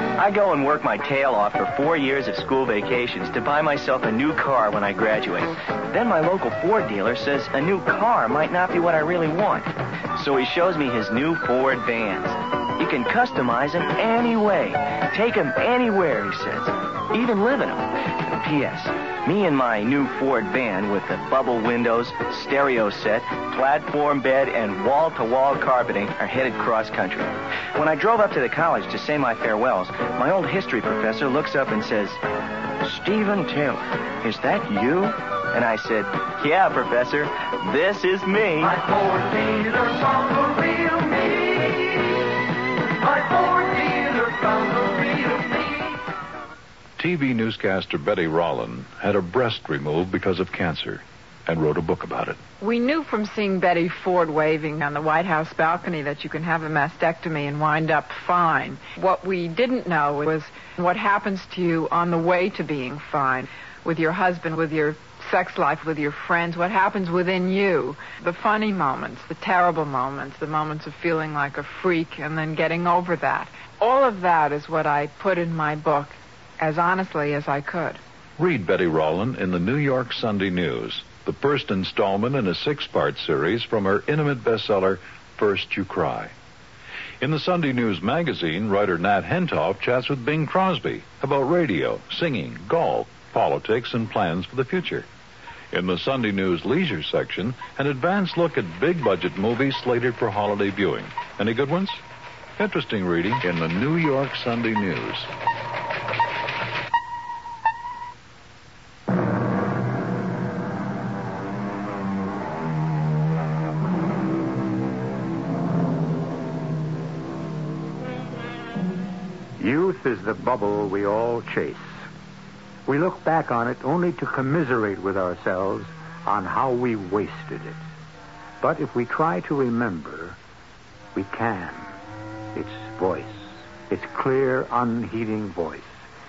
I go and work my tail off for four years of school vacations to buy myself a new car when I graduate. Then my local Ford dealer says a new car might not be what I really want. So he shows me his new Ford vans. You can customize them any way. Take them anywhere, he says. Even live in them. And P.S. Me and my new Ford van with the bubble windows, stereo set, platform bed, and wall-to-wall carpeting are headed cross-country. When I drove up to the college to say my farewells, my old history professor looks up and says, Stephen Taylor, is that you? And I said, Yeah, professor, this is me. My Ford dealer found the real me. My Ford dealer found the real me. TV newscaster Betty Rollin had her breast removed because of cancer and wrote a book about it. We knew from seeing Betty Ford waving on the White House balcony that you can have a mastectomy and wind up fine. What we didn't know was what happens to you on the way to being fine with your husband, with your sex life, with your friends, what happens within you. The funny moments, the terrible moments, the moments of feeling like a freak and then getting over that. All of that is what I put in my book as honestly as I could. Read Betty Rollin in the New York Sunday News, the first installment in a six part series from her intimate bestseller, First You Cry. In the Sunday News magazine, writer Nat Hentoff chats with Bing Crosby about radio, singing, golf, politics, and plans for the future. In the Sunday News Leisure section, an advanced look at big budget movies slated for holiday viewing. Any good ones? Interesting reading in the New York Sunday News. Youth is the bubble we all chase. We look back on it only to commiserate with ourselves on how we wasted it. But if we try to remember, we can. Its voice, its clear, unheeding voice,